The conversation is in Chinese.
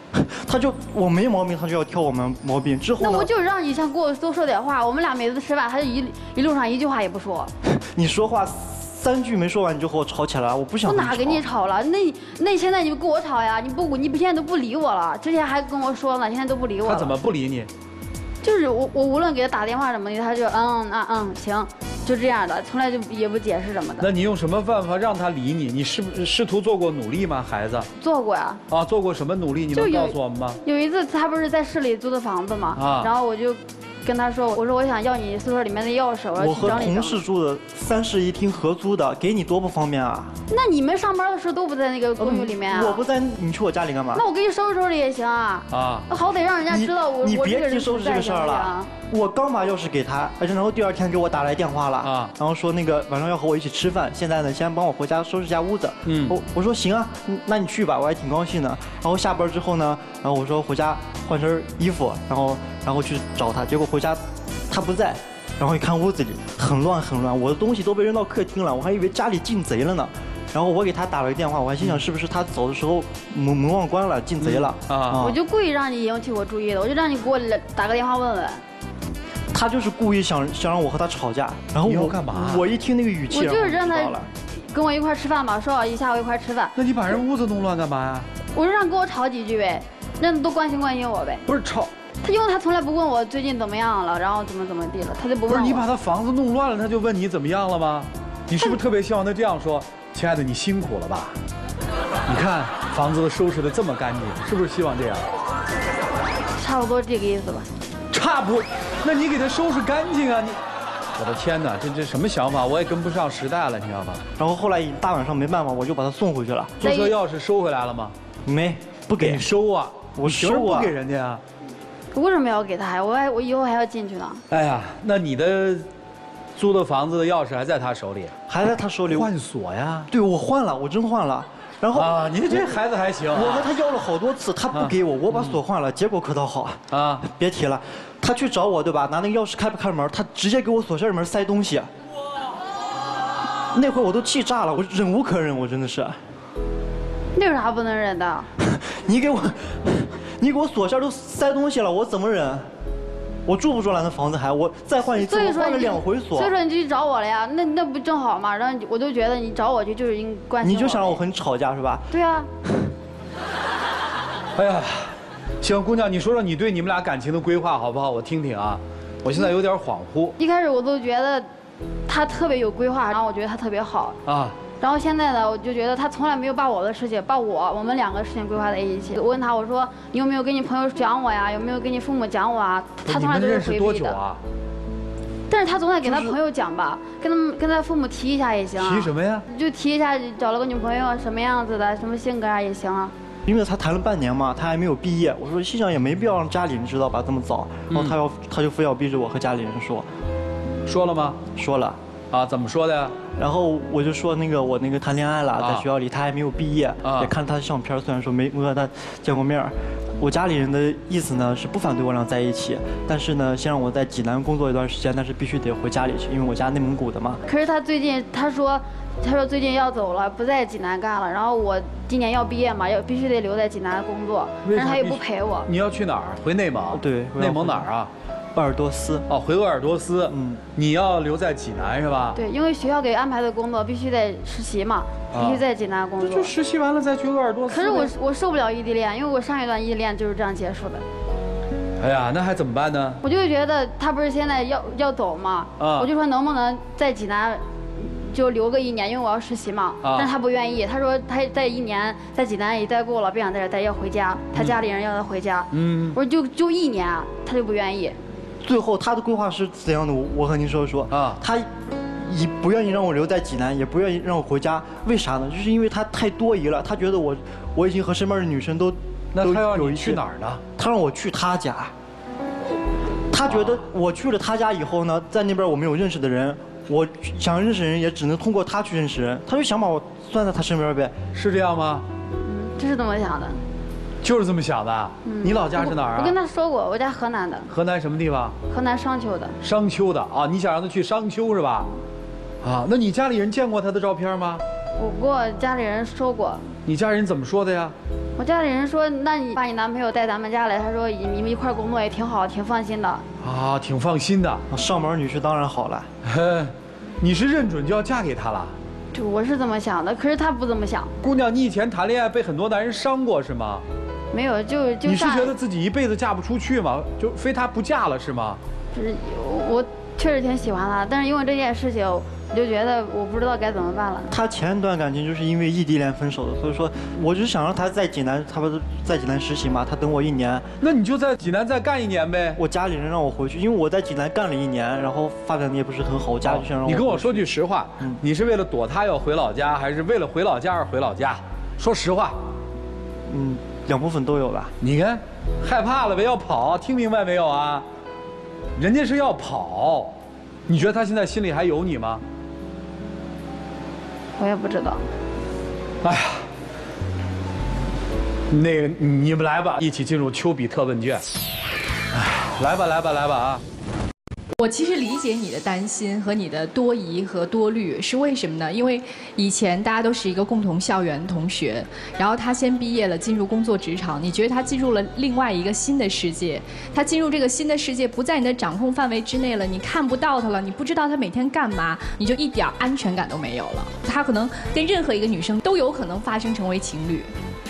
他就我没毛病，他就要挑我们毛病。之后那我就让你先给我多说点话。我们俩每次吃饭，他就一一路上一句话也不说。你说话三句没说完，你就和我吵起来了。我不想。我哪跟你吵了？那那现在你跟我吵呀？你不你不现在都不理我了？之前还跟我说呢，现在都不理我。他怎么不理你？就是我我无论给他打电话什么的，他就嗯啊嗯行。就这样的，从来就也不解释什么的。那你用什么办法让他理你？你是不是试图做过努力吗，孩子？做过呀。啊，做过什么努力？你能告诉我们吗？有一次他不是在市里租的房子吗？啊。然后我就。跟他说，我说我想要你宿舍里面的钥匙，我要去整理。我和同事住的三室一厅合租的，给你多不方便啊！那你们上班的时候都不在那个公寓里面啊？我不在，你去我家里干嘛？那我给你收拾收拾也行啊！啊，好歹让人家知道我。你别提收拾这个事儿了。我刚把钥匙给他，而且然后第二天给我打来电话了啊，然后说那个晚上要和我一起吃饭，现在呢先帮我回家收拾一下屋子。嗯，我我说行啊，那你去吧，我还挺高兴的。然后下班之后呢，然后我说回家换身衣服，然后然后去找他，结果回家。他不在，然后一看屋子里很乱很乱，我的东西都被扔到客厅了，我还以为家里进贼了呢。然后我给他打了个电话，我还心想是不是他走的时候门门忘关了，进贼了啊！我就故意让你引起我注意的，我就让你给我打个电话问问。他就是故意想想让我和他吵架，然后我干嘛？我一听那个语气，我就是让他跟我一块吃饭嘛，说好一下午一块吃饭。那你把人屋子弄乱干嘛呀？我就让跟我吵几句呗，让多关心关心我呗。不是吵。他因为他从来不问我最近怎么样了，然后怎么怎么地了，他就不问。不是你把他房子弄乱了，他就问你怎么样了吗？你是不是特别希望他这样说？亲爱的，你辛苦了吧？你看房子都收拾的这么干净，是不是希望这样？差不多这个意思吧。差不，那你给他收拾干净啊！你，我的天哪，这这什么想法？我也跟不上时代了，你知道吧？然后后来大晚上没办法，我就把他送回去了。租车钥匙收回来了吗？没，不给你收啊！我收啊！不给人家啊！为什么要给他呀？我还我以后还要进去呢。哎呀，那你的租的房子的钥匙还在他手里？还在他手里。换锁呀？对，我换了，我真换了。然后啊，你这孩子还行。我和他要了好多次，他不给我，我把锁换了，结果可倒好啊！别提了，他去找我对吧？拿那个钥匙开不开门？他直接给我锁芯门塞东西。那会儿我都气炸了，我忍无可忍，我真的是。那有啥不能忍的？你给我。你给我锁线都塞东西了，我怎么忍？我住不住了那房子还？我再换一次，我换了两回锁。所以说你就去找我了呀？那那不正好吗？然后我就觉得你找我去就是应关心你就想让我和你吵架是吧？对啊。哎呀，行，姑娘，你说说你对你们俩感情的规划好不好？我听听啊。我现在有点恍惚。一开始我都觉得他特别有规划，然后我觉得他特别好啊。然后现在呢，我就觉得他从来没有把我的事情，把我我们两个事情规划在一起。我问他，我说你有没有跟你朋友讲我呀？有没有跟你父母讲我啊？他从来都是回避的。但是他总得给他朋友讲吧，跟他们跟他父母提一下也行。提什么呀？就提一下找了个女朋友什么样子的，什么性格啊也行啊。因为他谈了半年嘛，他还没有毕业。我说心想也没必要让家里人知道吧，这么早。然后他要他就非要逼着我和家里人说。说了吗？说了。啊，怎么说的呀？然后我就说那个我那个谈恋爱了，在学校里他还没有毕业，也看他的相片，虽然说没没和他见过面我家里人的意思呢是不反对我俩在一起，但是呢先让我在济南工作一段时间，但是必须得回家里去，因为我家内蒙古的嘛。可是他最近他说，他说最近要走了，不在济南干了。然后我今年要毕业嘛，要必须得留在济南工作，但是他也不陪我。你要去哪儿？回内蒙？对，内蒙哪儿啊？鄂尔多斯哦，回鄂尔多斯。嗯，你要留在济南是吧？对，因为学校给安排的工作必须得实习嘛，必须在济南工作。就实习完了再去鄂尔多斯。可是我我受不了异地恋，因为我上一段异地恋就是这样结束的。哎呀，那还怎么办呢？我就觉得他不是现在要要走嘛，我就说能不能在济南就留个一年，因为我要实习嘛。但是他不愿意，他说他在一年在济南也待够了，不想在这待，要回家。他家里人要他回家。嗯。我说就就一年，他就不愿意。最后他的规划是怎样的？我和您说说啊。他，也不愿意让我留在济南，也不愿意让我回家。为啥呢？就是因为他太多疑了。他觉得我，我已经和身边的女生都，那他要你去哪儿呢？他让我去他家。他觉得我去了他家以后呢，在那边我没有认识的人，我想认识人也只能通过他去认识人。他就想把我算在他身边呗。是这样吗？嗯，这是怎么想的。就是这么想的。你老家是哪儿啊？我跟他说过，我家河南的。河南什么地方？河南商丘的。商丘的啊，你想让他去商丘是吧？啊，那你家里人见过他的照片吗？我跟我家里人说过。你家人怎么说的呀？我家里人说，那你把你男朋友带咱们家来，他说你们一块工作也挺好，挺放心的。啊，挺放心的。上门女婿当然好了。你是认准就要嫁给他了？对我是这么想的，可是他不这么想。姑娘，你以前谈恋爱被很多男人伤过是吗？没有，就就你是觉得自己一辈子嫁不出去吗？就非他不嫁了是吗？就是，我确实挺喜欢他，但是因为这件事情，我就觉得我不知道该怎么办了。他前一段感情就是因为异地恋分手的，所以说我就想让他在济南，他不是在济南实习嘛，他等我一年。那你就在济南再干一年呗。我家里人让我回去，因为我在济南干了一年，然后发展的也不是很好，我家就想让我。你跟我说句实话，你是为了躲他要回老家，还是为了回老家而回老家？说实话。嗯，两部分都有吧。你看，害怕了呗，要跑，听明白没有啊？人家是要跑，你觉得他现在心里还有你吗？我也不知道。哎呀，那个你们来吧，一起进入丘比特问卷。哎，来吧，来吧，来吧啊！我其实理解你的担心和你的多疑和多虑，是为什么呢？因为以前大家都是一个共同校园同学，然后他先毕业了，进入工作职场，你觉得他进入了另外一个新的世界，他进入这个新的世界不在你的掌控范围之内了，你看不到他了，你不知道他每天干嘛，你就一点安全感都没有了。他可能跟任何一个女生都有可能发生成为情侣。